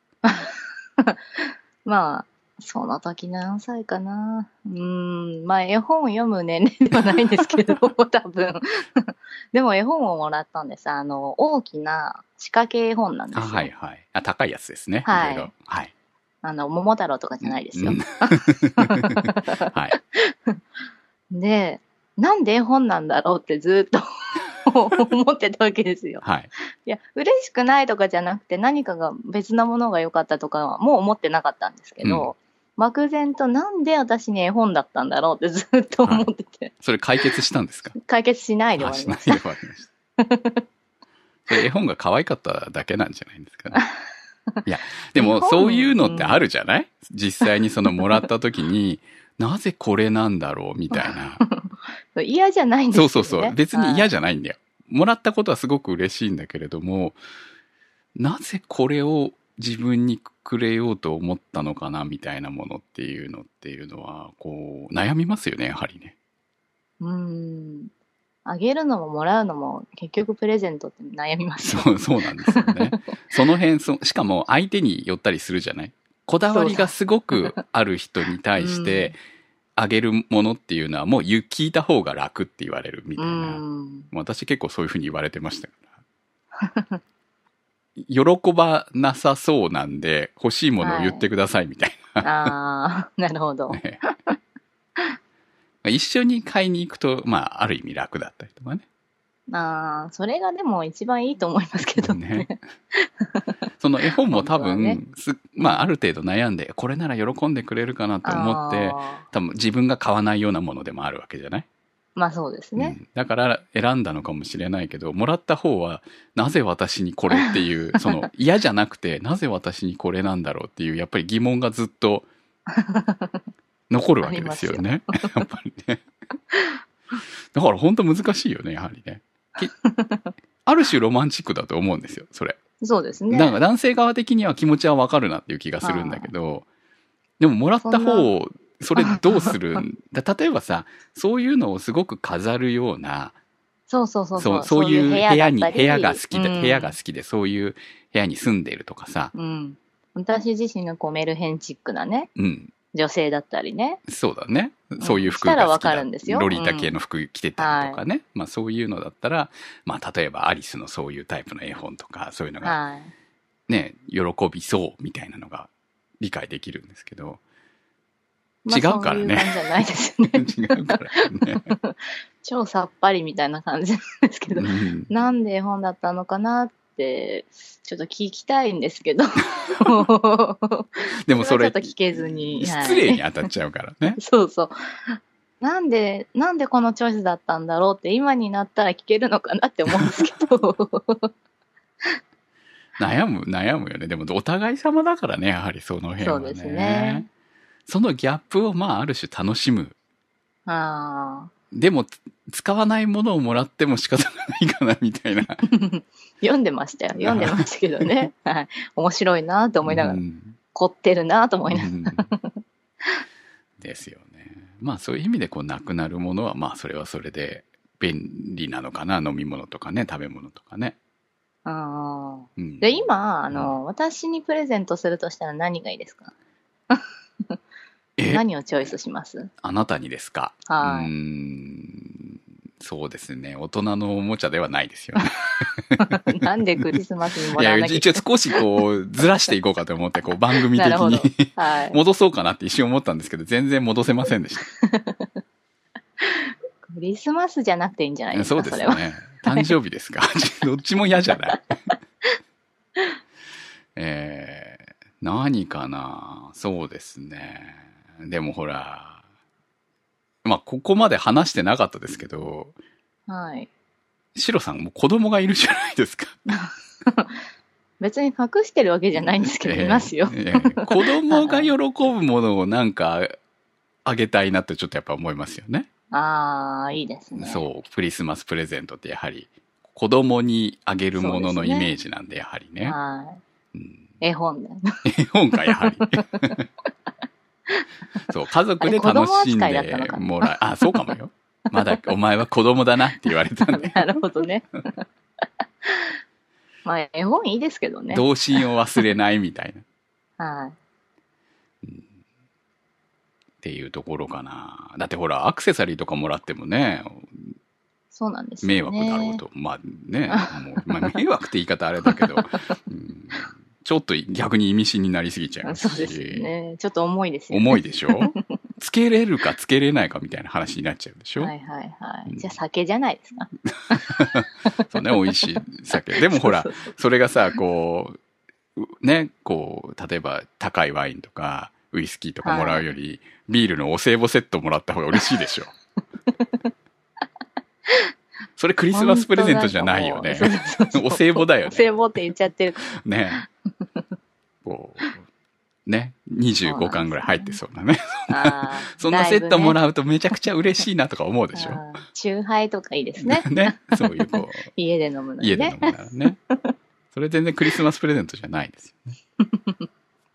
まあ、その時何歳かな。うーん、まあ絵本を読む年齢ではないんですけ ど、多分。 でも絵本をもらったんです。あの、大きな仕掛け絵本なんですあよ。はいはい。あ、高いやつですね。はいいろいろ。はい。あの、桃太郎とかじゃないですようん。はい。 で、なんで絵本なんだろうってずっと 思ってたわけですよ。はい。いや、嬉しくないとかじゃなくて、何かが別なものが良かったとかはもう思ってなかったんですけど、漠然となんで私に絵本だったんだろうってずっと思ってて、それ解決したんですか解決し ないで終あわりしまないしで終わりました。 それ絵本が可愛かっただけなんじゃないんです かね。いや、で絵も本そういうのってあるじゃない実際にそのもらった時に、なぜこれなんだろうみたいな。た。嫌じゃ ないんですそよ、うね。そうそう。別にはい嫌じゃないんだよ。もらったことはすごく嬉しいんだけれども、なぜこれを自分にくれようと思ったのかなみたいなものっていうのっていうのは、こう、悩みますよね、やはりね。 うーん。あげるのももらうのも結局プレゼントって悩みますよ。そう、そうなんですよ ね。その辺、そしかも相手に寄ったりするじゃないこだわりがすごくある人に 対して、あげるものっていうのはもう言う聞いた方が楽って言われるみたういな。ん。私結構そういうふうに言われてましたから喜ばなさそうなんで欲しいものを言ってくださいみたいああ、なるほどな、。ね一緒に買いに行くとまあある意味楽だったりとかねああ、それがでも一番いいと思いますけどね。ねその絵本も多分、本すまあある程度悩んでこれなら喜んでくれるかなと思ってあー多分自分が買わないようなものでもあるわけじゃないまあそうですね。うん、だから選んだのかもしれないけどもらった方はなぜ私にこれっていうその嫌じゃなくてなぜ私にこれなんだろうっていうやっぱり疑問がずっと残るわけですよねやっぱりねだから本当難しいよねやはりねきある種ロマンチックだと思うんですよそれそうですね。なんか男性側的には気持ちはわかるなっていう気がするんだけど、でももらった方をそれどうするんだ 例えばさ、そういうのをすごく飾るような、そうそうそうそうそういう部屋に、だった部り屋が好きで、うん部屋が好きで、そういう部屋に住んでいるとかさ、うん。私自身がこうメルヘンチックなね、うん、女性だったりね。そうだねん。そういう服したがら好わきだかるんですよロリータ系の服着てたりとかね。まあそういうのだったら、まあ例えばアリスのそういうタイプの絵本とか、そういうのがはい。ね、喜びそうみたいなのが理解できるんですけど、まあ違うからね。そういう感じじゃないですね違うから ね。超さっぱりみたいな感じなんですけど。うんなんで絵本だったのかなって、ちょっと聞きたいんですけ ど。ででもそちれょっと聞けずに。はい。失礼に当たっちゃうからねそうそう。なんで、なんでこのチョイスだったんだろうって今になったら聞けるのかなって思うんですけ ど。悩む悩むよね。でもお互い様だからねやはりその辺はね。そうですねそのギャップをまあある種楽しむ。ああ。でもつ使わないものをもらっても仕方がないかなみたいな。読んでましたよ。読んでましたけど ね。はい。面白いなと思いながうら、ん凝ってるなと思いながら。うんですよね。まあそういう意味でこうなくなるものはまあそれはそれで便利なのかな飲み物とかね食べ物とかね。あーうんで、今、あの、私にプレゼントするとしたら何がいいですかえ 何をチョイスします あなたにですか。はいうーん。そうですね。大人のおもちゃではないですよ ね。なんでクリスマスにもいらや、わなきゃい一け応少しこう、ずらしていこうかと思って、こ う、番組的なるほどにない。はい。戻そうかなって一瞬思ったんですけど、全然戻せませんでしクリスマスじゃなくていいんじゃないでた。すそうか、でそすれは。ね。誕生日ですか。どっちも嫌じ ゃない。えー、何かなそうですね。でもほら、まあ、ここまで話してなかったですけど、はい。シロさんも子供がいるじゃないですか。別に隠してるわけじゃないんですけど、ええいますよ。ええ子供が喜ぶものをなんかあげたいなってちょっとやっぱ思いますよね。ああ、いいですね。そう、クリスマスプレゼントってやはり子供にあげるものそのうイですねメージなんでやはりね。はうん い。絵本ね。 絵本かやはり。そう、家族で楽しんあれ子供扱いだったのでかなもらえ、あ、そうかもよ。まだ、お前は子供だなって言われたんで、 なるほどね。まあ、絵本いいですけど ね。童心を忘れないみたいな。っはい。ていうところかな。だってほら、アクセサリーとかもらってもね、そうなんですよ、ね。迷惑だろう。と。まあね、もうまあ、迷惑って言い方あれだ けど、うんちょっと逆に意味深になりすぎちゃいますそうし。ですよね。ちょっと重いですよね。重い でしょつけれるかつけれないかみたいな話になっちゃうでしょ、はいはいはうんい。じゃあ酒じゃないですか。そうね、美味しい酒。でもほら、そうそそうそうれがさ、こう、ね、こう、例えば高いワインとか、ウイスキーとかもらうより、ビールのお歳暮セットもらった方が嬉しいでしょ それクリスマスプレゼントじゃないよね本。当だと思うそうそうそう お歳暮だよおね。歳暮って言っちゃってる。ね。こう、ね、25巻ぐらい入ってそうなね。あー そんなセットもだいらうとめちゃくちゃ嬉しいなとか思うぶでねしょあーチューハイとかいいです ね。ね。そういうこう、家で飲むの家にで飲 ね。むならね。それ全然クリスマスプレゼントじゃないですよ